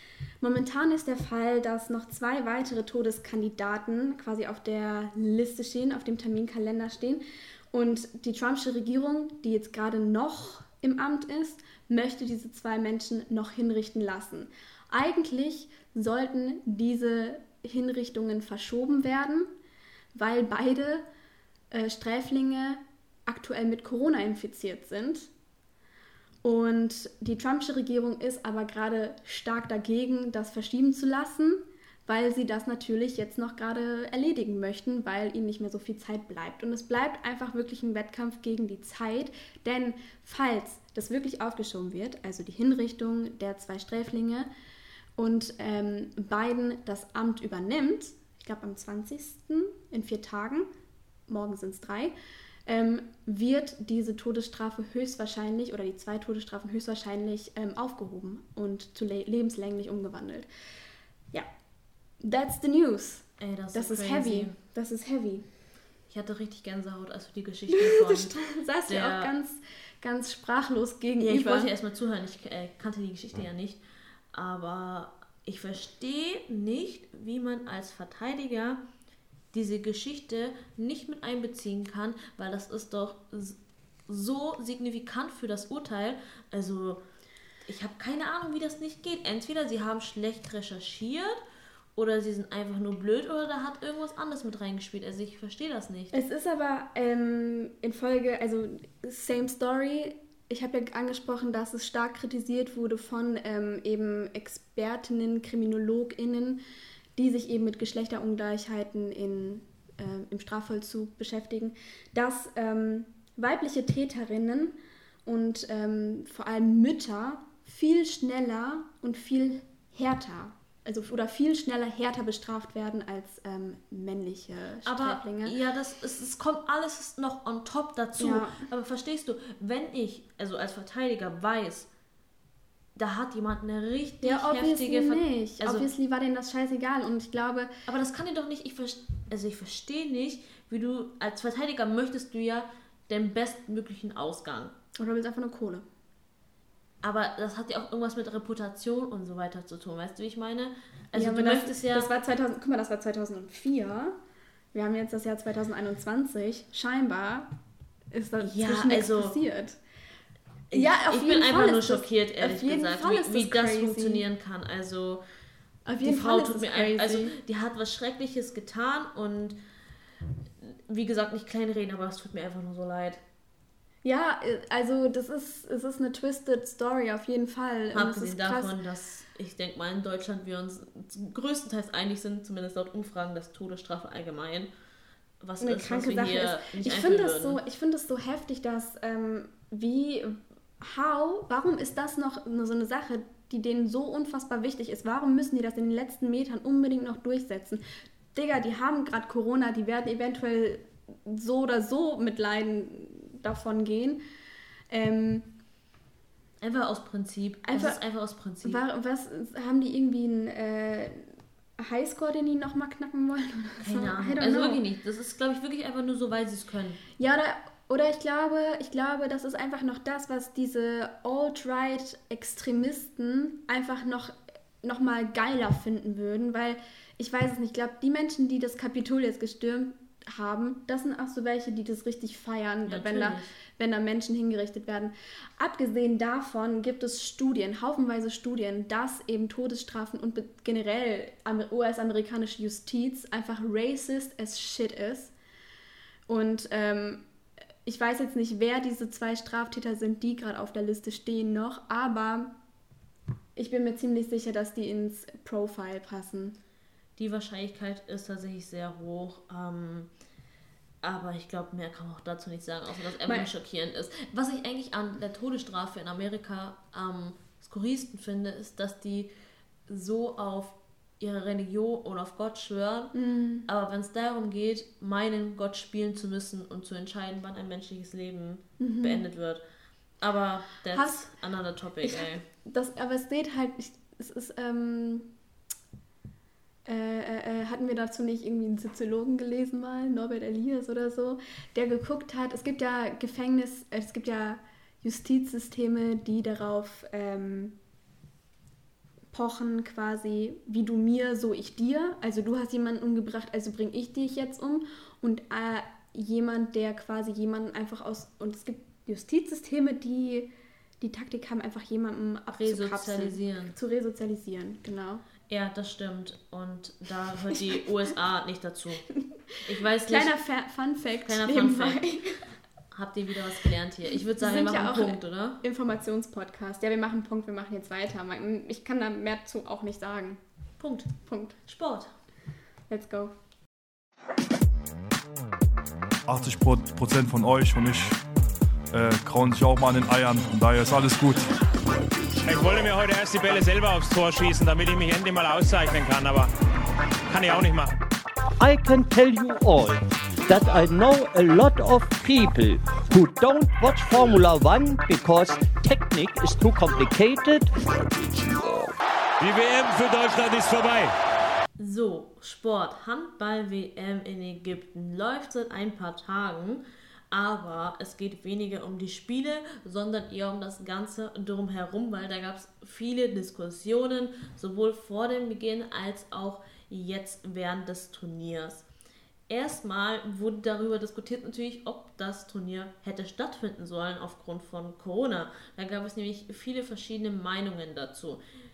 Momentan ist der Fall, dass noch zwei weitere Todeskandidaten quasi auf der Liste stehen, auf dem Terminkalender stehen. Und die Trumpsche Regierung, die jetzt gerade noch im Amt ist, möchte diese zwei Menschen noch hinrichten lassen. Eigentlich sollten diese Hinrichtungen verschoben werden, weil beide äh, Sträflinge aktuell mit Corona infiziert sind und die Trumpsche Regierung ist aber gerade stark dagegen, das verschieben zu lassen, weil sie das natürlich jetzt noch gerade erledigen möchten, weil ihnen nicht mehr so viel Zeit bleibt. Und es bleibt einfach wirklich ein Wettkampf gegen die Zeit, denn falls das wirklich aufgeschoben wird, also die Hinrichtung der zwei Sträflinge und ähm, Biden das Amt übernimmt, ich glaube am 20. in vier Tagen, morgen sind es drei, ähm, wird diese Todesstrafe höchstwahrscheinlich oder die zwei Todesstrafen höchstwahrscheinlich ähm, aufgehoben und zu le lebenslänglich umgewandelt. Ja, that's the news. Ey, das, das ist, ist heavy. Das ist heavy. Ich hatte richtig Gänsehaut, als du die Geschichte von. saß ja auch ganz, ganz sprachlos gegenüber. Ja, ich wollte erstmal zuhören. Ich äh, kannte die Geschichte ja nicht. Aber ich verstehe nicht, wie man als Verteidiger diese Geschichte nicht mit einbeziehen kann, weil das ist doch so signifikant für das Urteil. Also ich habe keine Ahnung, wie das nicht geht. Entweder sie haben schlecht recherchiert oder sie sind einfach nur blöd oder da hat irgendwas anderes mit reingespielt. Also ich verstehe das nicht. Es ist aber ähm, in Folge, also same story. Ich habe ja angesprochen, dass es stark kritisiert wurde von ähm, eben Expertinnen, KriminologInnen, die sich eben mit Geschlechterungleichheiten in, äh, im Strafvollzug beschäftigen, dass ähm, weibliche Täterinnen und ähm, vor allem Mütter viel schneller und viel härter also oder viel schneller härter bestraft werden als ähm, männliche Sträflinge. Aber ja, das ist, es kommt alles noch on top dazu. Ja. Aber verstehst du, wenn ich also als Verteidiger weiß, da hat jemand eine richtig ja, heftige Ver nicht. Also, obviously war denen das scheißegal und ich glaube. Aber das kann dir doch nicht. Ich also ich verstehe nicht, wie du als Verteidiger möchtest du ja den bestmöglichen Ausgang. Oder willst einfach nur Kohle. Aber das hat ja auch irgendwas mit Reputation und so weiter zu tun. Weißt du, wie ich meine? Also ja, du das, möchtest ja. Das war 2000. Guck mal, das war 2004. Wir haben jetzt das Jahr 2021. Scheinbar ist da ja, also, passiert. Ja, auf ich jeden bin Fall einfach nur schockiert, das, ehrlich gesagt, wie, wie das funktionieren kann. Also, die Frau Fall tut mir ein, also die hat was Schreckliches getan und wie gesagt, nicht klein reden, aber es tut mir einfach nur so leid. Ja, äh, also das ist, es ist eine twisted Story auf jeden Fall. Abgesehen davon, dass ich denke mal in Deutschland wir uns größtenteils einig sind, zumindest laut Umfragen, dass Todesstrafe allgemein was eine ist, kranke Sache ist. Ich finde das so, ich finde es so heftig, dass ähm, wie, how, warum ist das noch so eine Sache, die denen so unfassbar wichtig ist? Warum müssen die das in den letzten Metern unbedingt noch durchsetzen? Digga, die haben gerade Corona, die werden eventuell so oder so mit Leiden davon gehen. Ähm, Einfach aus Prinzip. Einfach- es ist einfach aus Prinzip. war, was haben die irgendwie einen äh, Highscore, den die nochmal knacken wollen? so? Keine Ahnung. Also know. wirklich nicht. Das ist, glaube ich, wirklich einfach nur so, weil sie es können. Ja, oder, oder ich glaube, ich glaube, das ist einfach noch das, was diese Alt-Right-Extremisten einfach noch, noch mal geiler finden würden, weil ich weiß es nicht, ich glaube, die Menschen, die das Kapitol jetzt gestürmt haben, das sind auch so welche, die das richtig feiern, wenn, da, wenn da Menschen hingerichtet werden. Abgesehen davon gibt es Studien, haufenweise Studien, dass eben Todesstrafen und generell amer- US-amerikanische Justiz einfach racist as shit ist. Und ähm, ich weiß jetzt nicht, wer diese zwei Straftäter sind, die gerade auf der Liste stehen noch, aber ich bin mir ziemlich sicher, dass die ins Profile passen. Die Wahrscheinlichkeit ist tatsächlich sehr hoch. Ähm, aber ich glaube, mehr kann man auch dazu nicht sagen, außer dass nur schockierend ist. Was ich eigentlich an der Todesstrafe in Amerika am skurrilsten finde, ist, dass die so auf ihre Religion und auf Gott schwören. Mhm. Aber wenn es darum geht, meinen Gott spielen zu müssen und zu entscheiden, wann ein menschliches Leben Mhm. beendet wird. Aber that's Hast- another topic, Ich- ey. Das, aber es geht halt, ich, es ist, ähm, äh, äh, äh, hatten wir dazu nicht irgendwie einen Soziologen gelesen mal, Norbert Elias oder so, der geguckt hat, es gibt ja Gefängnis, äh, es gibt ja Justizsysteme, die darauf ähm, pochen quasi, wie du mir, so ich dir. Also du hast jemanden umgebracht, also bringe ich dich jetzt um. Und äh, jemand, der quasi jemanden einfach aus... Und es gibt Justizsysteme, die die Taktik haben, einfach jemanden abzukapseln. Resozialisieren. Zu resozialisieren, genau. Ja, das stimmt. Und da hört die USA nicht dazu. Ich weiß Kleiner nicht. Fa Fun Fact. Kleiner nebenbei. Fun Fact. Habt ihr wieder was gelernt hier? Ich würde sagen, wir machen ja einen Punkt, oder? Informationspodcast. Ja, wir machen einen Punkt, wir machen jetzt weiter. Ich kann da mehr zu auch nicht sagen. Punkt. Punkt. Sport. Let's go. 80 Pro- Prozent von euch und ich äh, krauen sich auch mal an den Eiern. Von daher ist alles gut. Ich wollte mir heute erst die Bälle selber aufs Tor schießen, damit ich mich endlich mal auszeichnen kann, aber kann ich auch nicht machen. I can tell you all that I know a lot of people who don't watch Formula One because technique is too complicated. Die WM für Deutschland ist vorbei. So, Sport. Handball-WM in Ägypten läuft seit ein paar Tagen. Aber es geht weniger um die Spiele, sondern eher um das Ganze drumherum, weil da gab es viele Diskussionen, sowohl vor dem Beginn als auch jetzt während des Turniers. Erstmal wurde darüber diskutiert natürlich, ob das Turnier hätte stattfinden sollen aufgrund von Corona. Da gab es nämlich viele verschiedene Meinungen dazu.